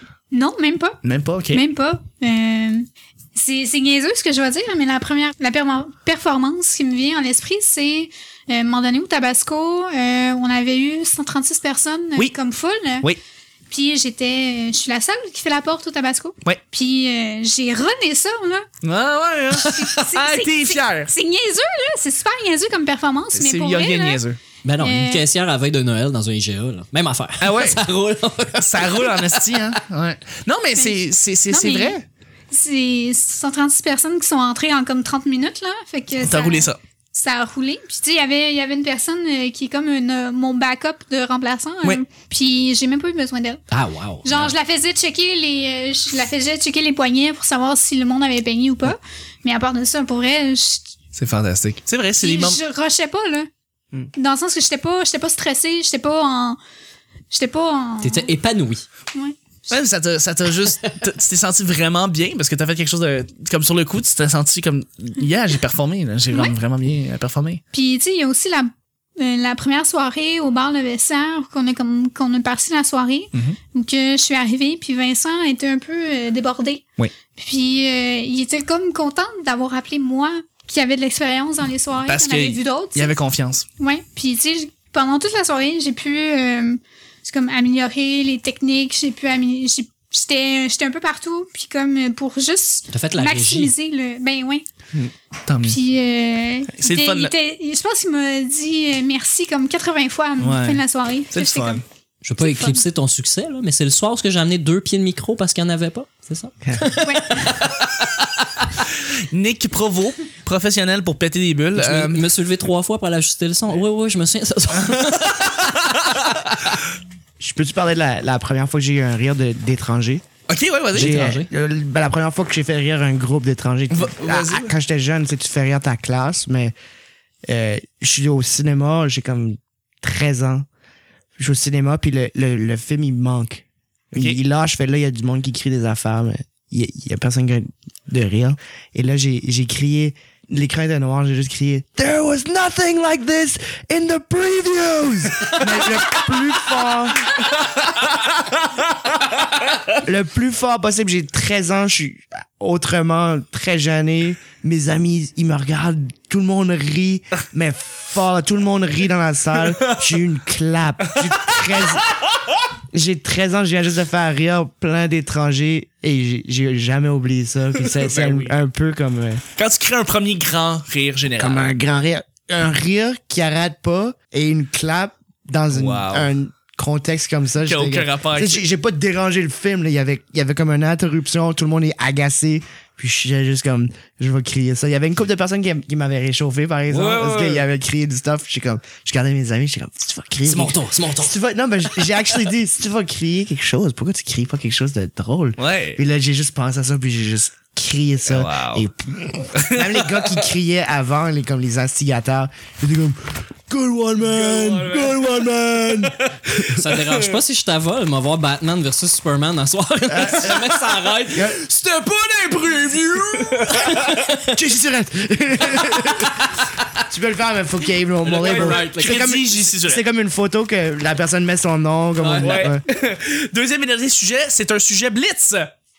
Non, même pas. Même pas, ok. Même pas. Euh, c'est c'est niaiseux ce que je vais dire, mais la première la perma- performance qui me vient en esprit, c'est euh, à un moment donné au Tabasco, euh, on avait eu 136 personnes euh, Oui. comme foule. Oui. Puis j'étais, je suis la seule qui fait la porte au Tabasco. Oui. Puis euh, j'ai rené ça, là. Ah ouais, hein? C'est- Ah, c'est- t'es c'est- fier. C'est niaiseux, là. C'est super niaiseux comme performance, mais C'est pour y a vrai, rien de là, niaiseux. Ben non, Euh, une caissière à la veille de Noël dans un IGA, là. Même affaire. Ah ouais? ça roule. Ça roule en esti, hein? Ouais. Non, mais c'est c'est- c'est- Non, c'est mais- vrai. c'est 136 personnes qui sont entrées en comme 30 minutes, là. Fait que T'as roulé ça. ça a roulé. Puis tu sais, il y avait- il y avait une personne euh, qui est comme une, euh, mon backup de remplaçant. euh, Oui. puis j'ai même pas eu besoin d'elle. ah, wow. Genre, je la faisais checker les, euh, je la faisais checker les poignets pour savoir si le monde avait peigné ou pas. Mais à part de ça, pour elle, je, C'est fantastique. C'est vrai, c'est puis des moments. je rushais pas là. Hmm. Dans le sens que j'étais pas, j'étais pas stressée, j'étais pas en, j'étais pas en. T'étais épanoui. Ouais. Ouais, mais ça t'a, ça t'a juste. t- Tu t'es senti vraiment bien parce que t'as fait quelque chose de. Comme sur le coup, tu t'es senti comme. Yeah, j'ai performé, là. J'ai vraiment- vraiment bien euh, performé. Puis, tu sais, il y a aussi la, euh, la première soirée au bar Le Vestiaire où qu'on a, comme, qu'on a parti la soirée. Mhm. Donc, euh, je suis arrivée, puis Vincent était un peu euh, débordé. Oui. Puis, euh, il était comme content d'avoir appelé moi, qui avait de l'expérience dans les soirées, Parce qu'on avait que vu d'autres. Il y avait confiance. Ouais. Puis, tu sais, j- pendant toute la soirée, j'ai pu euh, c'est comme améliorer les techniques, j'ai pu amé- j'ai- J'étais j'étais un peu partout, puis comme euh, pour juste T'as fait la régie. maximiser le. Ben oui. Tant mieux. Puis, euh, Mm. C'est il le était- fun, il là. était- je pense qu'il m'a dit euh, merci comme 80 fois à la Ouais. fin de la soirée. C'est le J'étais fun. comme, Je veux pas C'est le éclipser ton succès, là, mais c'est le soir où est-ce que j'ai amené deux pieds de micro parce qu'il y en avait pas. C'est ça? ouais. Nick Provo, professionnel pour péter des bulles. Je Euh, me- me suis levé trois fois pour aller ajuster le son. Oui, oui, je me souviens. Ça, Je peux-tu parler de la, la première fois que j'ai eu un rire de- d'étranger? ok, ouais, vas-y. J'ai, D'étranger? euh, le- ben, la première fois que j'ai fait rire un groupe d'étrangers. Va- Ah, vas-y. ah, Quand j'étais jeune, tu sais, tu fais rire ta classe, mais euh, je suis au cinéma, j'ai comme 13 ans. Je suis au cinéma, puis le, le, le film, il me manque. Ok. Il, il lâche, fait là, il y a du monde qui crie des affaires, mais il y a, il y a personne qui a de rire. Et là, j'ai j'ai crié, l'écran était noir, j'ai juste crié « There was nothing like this in the previews! » Mais le plus fort le plus fort possible. J'ai 13 ans, je suis autrement très gêné. Mes amis, ils me regardent, tout le monde rit, mais fort, tout le monde rit dans la salle. J'ai eu une clap. J'ai 13 J'ai 13 ans, je viens juste de faire rire plein d'étrangers et j'ai- j'ai jamais oublié ça. Puis c'est c'est un- un, peu comme, euh, Quand tu crées un premier grand rire général. comme un grand rire. Un rire qui arrête pas et une clap dans une- Wow. un contexte comme ça. Qui a j'étais aucun comme- rapport tu sais, avec- J'ai j'ai pas dérangé le film. là. Il, y avait, il y avait comme une interruption. Tout le monde est agacé. Puis je suis juste comme, je vais crier ça. Il y avait une couple de personnes qui, qui m'avaient réchauffé, par exemple, Ouais, ouais, parce ouais. qu'ils avaient crié du stuff. J'ai comme, je regardais mes amis, j'étais comme, si tu vas crier. c'est mon tour, c'est mon tour. Si tu vas, non, mais j'ai actually dit, si tu vas crier quelque chose, pourquoi tu cries pas quelque chose de drôle? Ouais. Puis là, j'ai juste pensé à ça, puis j'ai juste crié ça. Wow. Et même les gars qui criaient avant, les, comme les instigateurs, ils étaient comme Good one, man! Good one, man! Ça te dérange pas si je t'avole, me voir Batman versus Superman en soir. Si jamais ça arrête. C'était pas des previews! JC Surette! tu peux le faire, mais faut qu'il y ait mon mon right, label. right, like, C'est comme- crédit, JC Surette. C'est comme une photo que la personne met son nom. Comme on- Ouais. ouais. Deuxième et dernier sujet, c'est un sujet blitz.